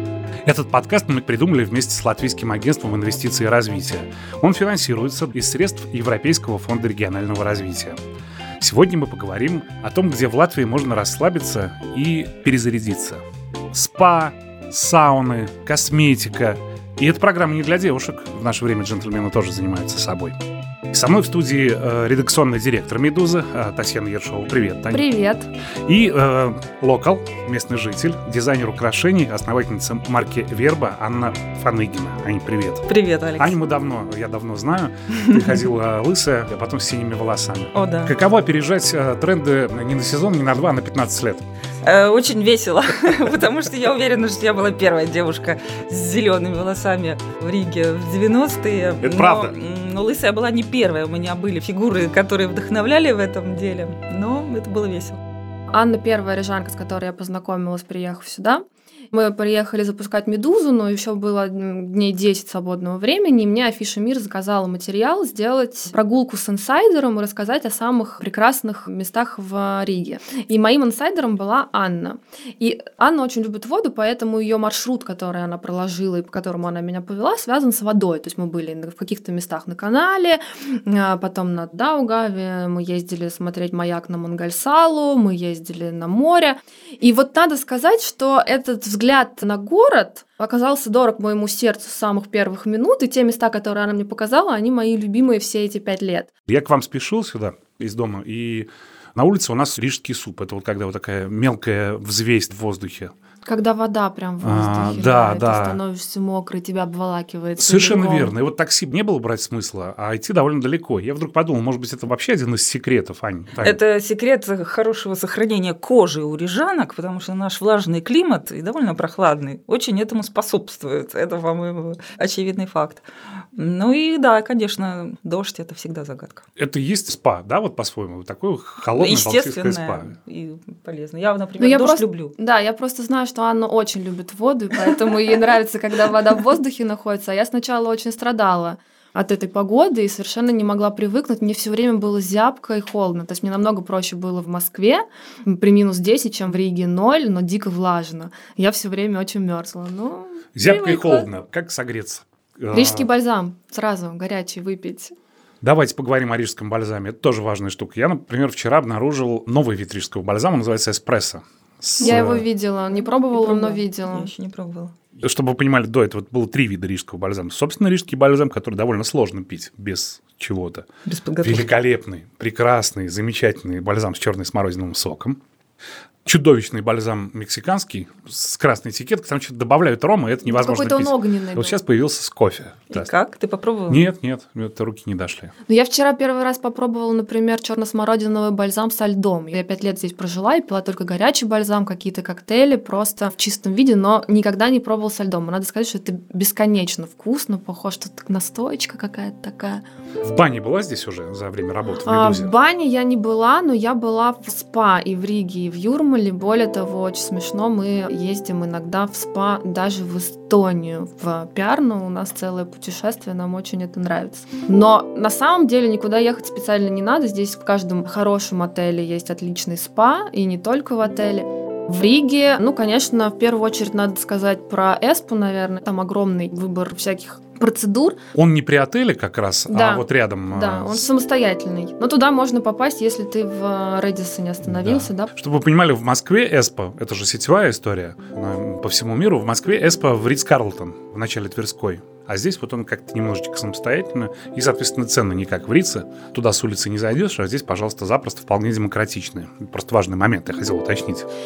Этот подкаст мы придумали вместе с Латвийским агентством инвестиций и развития. Он финансируется из средств Европейского фонда регионального развития. Сегодня мы поговорим о том, где в Латвии можно расслабиться и перезарядиться. Спа, сауны, косметика. И эта программа не для девушек. В наше время джентльмены тоже занимаются собой. Со мной в студии э, редакционный директор «Медузы» э, Татьяна Ершова. Привет, Таня. Привет. И э, локал, местный житель, дизайнер украшений, основательница марки «Верба» Анна Фаныгина. Ань, привет. Привет, Алекс. Аню мы давно, я давно знаю. Ты ходила лысая, а потом с синими волосами. О, да. Каково опережать э, тренды не на сезон, не на два, а на 15 лет? Э, очень весело, потому что я уверена, что я была первая девушка с зелеными волосами в Риге в 90-е. Это правда. Но лысая была не первая. У меня были фигуры, которые вдохновляли в этом деле. Но это было весело. Анна первая рижанка, с которой я познакомилась, приехав сюда. Мы приехали запускать «Медузу», но еще было дней 10 свободного времени, и мне Афиша Мир заказала материал сделать прогулку с инсайдером и рассказать о самых прекрасных местах в Риге. И моим инсайдером была Анна. И Анна очень любит воду, поэтому ее маршрут, который она проложила и по которому она меня повела, связан с водой. То есть мы были в каких-то местах на канале, а потом на Даугаве, мы ездили смотреть маяк на Монгальсалу, мы ездили на море. И вот надо сказать, что этот взгляд на город оказался дорог моему сердцу с самых первых минут, и те места, которые она мне показала, они мои любимые все эти пять лет. Я к вам спешил сюда из дома, и на улице у нас рижский суп. Это вот когда вот такая мелкая взвесь в воздухе. Когда вода прям в А, воздухе, да, и да. ты становишься мокрый, тебя обволакивает. Совершенно целиком. верно. И вот такси не было брать смысла, а идти довольно далеко. Я вдруг подумал, может быть, это вообще один из секретов, Ань. Тань. Это секрет хорошего сохранения кожи у рижанок, потому что наш влажный климат и довольно прохладный очень этому способствует. Это, по-моему, очевидный факт. Ну и да, конечно, дождь – это всегда загадка. Это и есть спа, да, вот по-своему? Такое холодное балтийское спа. И полезно. Я, например, Ну, я дождь просто- люблю. Да, я просто знаю, что Анна очень любит воду, и поэтому ей нравится, когда вода в воздухе находится. А я сначала очень страдала от этой погоды и совершенно не могла привыкнуть. Мне все время было зябко и холодно. То есть мне намного проще было в Москве при минус 10, чем в Риге 0, но дико влажно. Я все время очень мерзла. Ну, Зябко и привыкла. холодно. Как согреться? А, Рижский бальзам сразу горячий выпить. Давайте поговорим о рижском бальзаме. Это тоже важная штука. Я, например, вчера обнаружил новый вид рижского бальзама, он называется эспрессо. С, Я его видела, не пробовала, Не но видела. Я еще не пробовала. Чтобы вы понимали, до этого было три вида рижского бальзама. Собственно, рижский бальзам, который довольно сложно пить без чего-то. Без подготовки. Великолепный, прекрасный, замечательный бальзам с черной смородиновым соком. Чудовищный бальзам мексиканский с красной этикеткой. Там что-то добавляют рома, и это невозможно Какой-то он огненный. Вот сейчас появился с кофе. И Да. как? Ты попробовала? Нет, нет, это руки не дошли. Ну, я вчера первый раз попробовала, например, черно-смородиновый бальзам со льдом. Я пять лет здесь прожила и пила только горячий бальзам, какие-то коктейли просто в чистом виде, но никогда не пробовала со льдом. И Надо сказать, что это бесконечно вкусно, похоже, что настоечка какая-то такая. В бане была здесь уже за время работы в А, «Медузе»? в бане я не была, но я была в спа и в Риге, и в Юрмале. Более того, очень смешно, мы ездим иногда в спа даже в Эстонию, в Пиарну. У нас целое путешествие, нам очень это нравится. Но на самом деле никуда ехать специально не надо. Здесь в каждом хорошем отеле есть отличный спа, и не только в отеле. В Риге, ну, конечно, в первую очередь надо сказать про Эспу, наверное. Там огромный выбор всяких процедур. Он не при отеле как раз, Да. а вот рядом. Да, а, он самостоятельный. Но туда можно попасть, если ты в э, Редисоне остановился, да. Чтобы вы понимали, в Москве Эспо, это же сетевая история по всему миру, в Москве Эспо в Ридс Карлтон, в начале Тверской. А здесь вот он как-то немножечко самостоятельно, и, соответственно, цены не как в Рице. Туда с улицы не зайдешь, а здесь, пожалуйста, запросто вполне демократичные. Просто важный момент, я хотел уточнить.